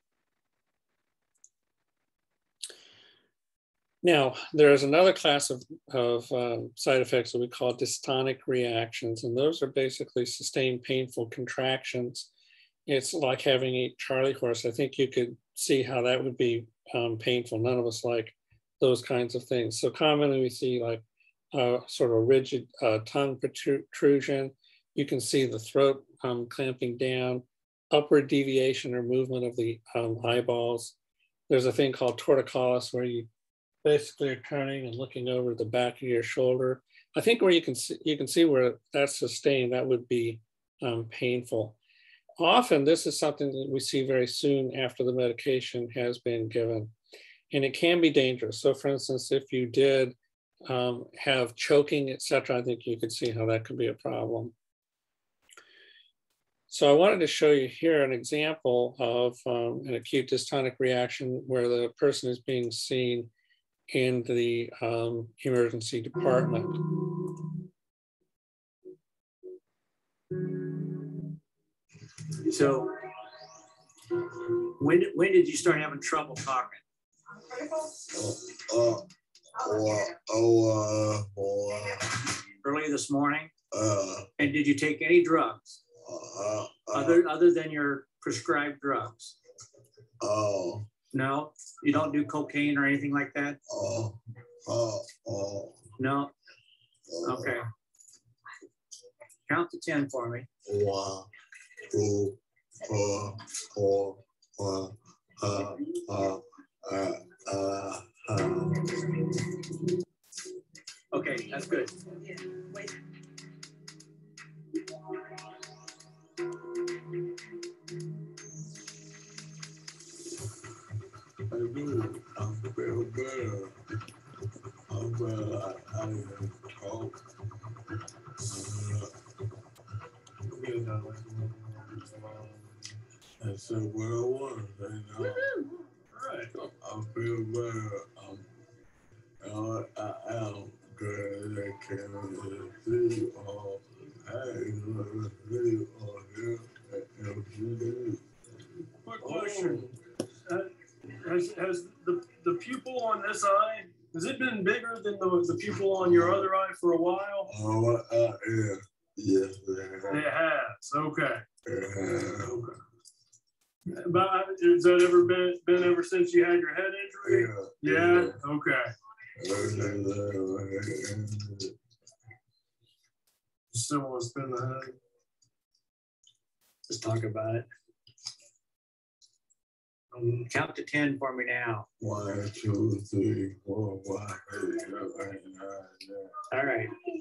Now, there is another class of, of um, side effects that we call dystonic reactions, and those are basically sustained painful contractions. It's like having a Charlie horse. I think you could see how that would be um, painful. None of us like those kinds of things. So commonly we see like uh, sort of rigid uh, tongue protrusion. You can see the throat um, clamping down, upward deviation or movement of the um, eyeballs. There's a thing called torticollis where you basically are turning and looking over the back of your shoulder. I think where you can see, you can see where that's sustained, that would be um, painful. Often this is something that we see very soon after the medication has been given and it can be dangerous. So for instance, if you did um, have choking, etc., I think you could see how that could be a problem. So I wanted to show you here an example of um, an acute dystonic reaction where the person is being seen in the um, emergency department. So when, when did you start having trouble talking? Uh, uh, Oh, oh, uh, early this morning? Uh, and did you take any drugs uh, uh, other other than your prescribed drugs? Oh. No, you don't do cocaine or anything like that. Oh. Oh. Oh. No. Okay. Count to ten for me. One, two, four, four, uh, uh, uh, uh, uh. Um, okay, that's good. I do. I'm. I'm I. Uh, said I was. Right. I feel better. Um, I, I am glad I can see all. I see all here. Quick question. Uh, has, has the, the pupil on this eye, has it been bigger than the, the pupil on your other eye for a while? Oh, uh, yeah, yes, yeah, It has, okay. yeah, okay. But uh, has that ever been, been ever since you had your head injury? Yeah, okay. Still want to spin the head. Let's talk about it. Count to 10 for me now. One, two, three, four, five, six, seven, eight, nine, ten. All right.